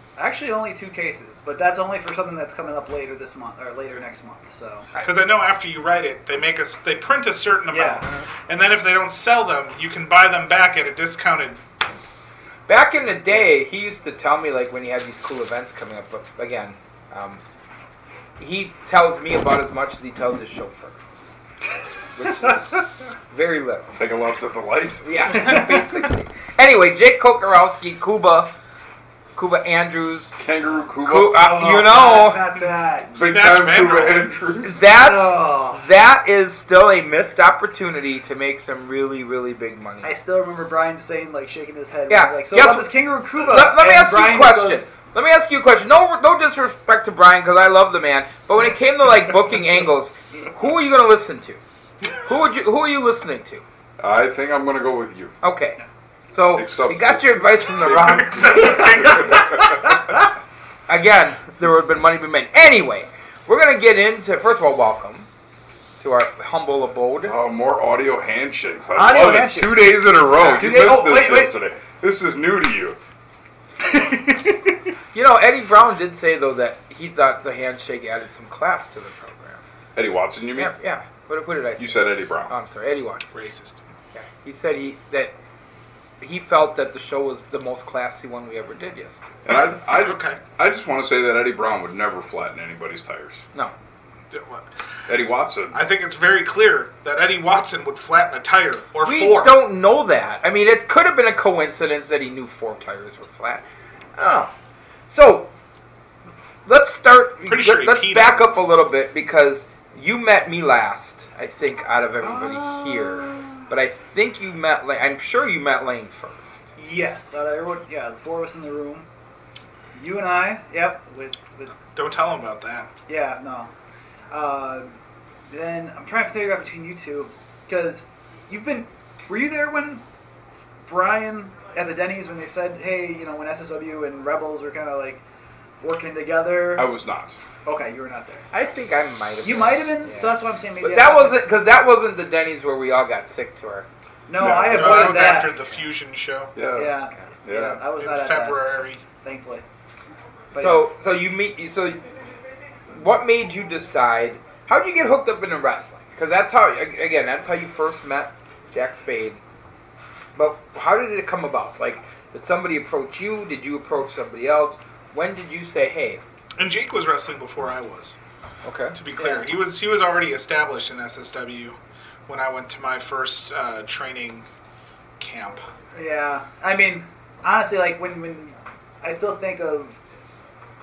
actually only two cases, but that's only for something that's coming up later this month or later next month. So Because I know after you write it, they make us they print a certain amount, Yeah. and then if they don't sell them, you can buy them back at a discounted. Back in the day, he used to tell me like when he had these cool events coming up. But again, um, he tells me about as much as he tells his chauffeur, which is very little. Take a left at the light. Yeah, basically. Anyway, Jake Kokorowski, Cuba, Cuba Andrews. Kangaroo Kuba. Cu- uh, you not, know, not that. Oh. Big Snatch time Vandal. Kuba Andrews. that Oh, that is still a missed opportunity to make some really, really big money. I still remember Brian just saying like shaking his head. Yeah, like so guess- about this kangaroo Kuba. let, let me and ask you Brian a just question. goes, let me ask you a question. No, no disrespect to Brian because I love the man, but when it came to like booking angles, who are you going to listen to? Who would you? Who are you listening to? I think I'm going to go with you. Okay, so Except- you got your advice from the wrong. Again, there would have been money to be made. Anyway, we're going to get into first of all, welcome to our humble abode. Oh, more audio handshakes. I Audio love handshakes. it. Two days in a row. Two you days- missed oh, this wait, wait. yesterday. This is new to you. You know, Eddie Brown did say though that he thought the handshake added some class to the program. Eddie Watson, you mean? Yeah, yeah. What, what did I say? You said Eddie Brown. Oh, I'm sorry, Eddie Watts. Racist. Yeah. He said he that he felt that the show was the most classy one we ever did yesterday. and I, I, Okay. I just want to say that Eddie Brown would never flatten anybody's tires. No. Eddie Watson. I think it's very clear that Eddie Watson would flatten a tire or We 4 don't know that. I mean, it could have been a coincidence that he knew four tires were flat. I don't know. So, let's start. Pretty sure he let, us peed back on up a little bit because you met me last, I think, out of everybody here. But I think you met, La- I'm sure you met Lane first. Yes, out of everyone. Yeah, the four of us in the room. You and I. Yep. With with Don't tell him about that. Yeah, no. Uh, then I'm trying to figure out between you two because you've been. Were you there when Brian at the Denny's when they said, "Hey, you know, when SSW and Rebels were kind of like working together"? I was not. okay, you were not there. I think I might have You been. might have been. Yeah. So that's what I'm saying. Maybe But I that thought- wasn't, because that wasn't the Denny's where we all got sick to our No, No, I no, avoided No, that was that. after the fusion show Yeah. yeah, yeah, Yeah. I was in not at February. that, thankfully. But so so you meet so what made you decide how would you get hooked up into wrestling because that's how ag- again that's how you first met jack spade but how did it come about like did somebody approach you did you approach somebody else when did you say hey And Jake was wrestling before I was. okay To be clear, he was he was already established in SSW when I went to my first uh, training camp. Yeah, I mean, honestly, like when when I still think of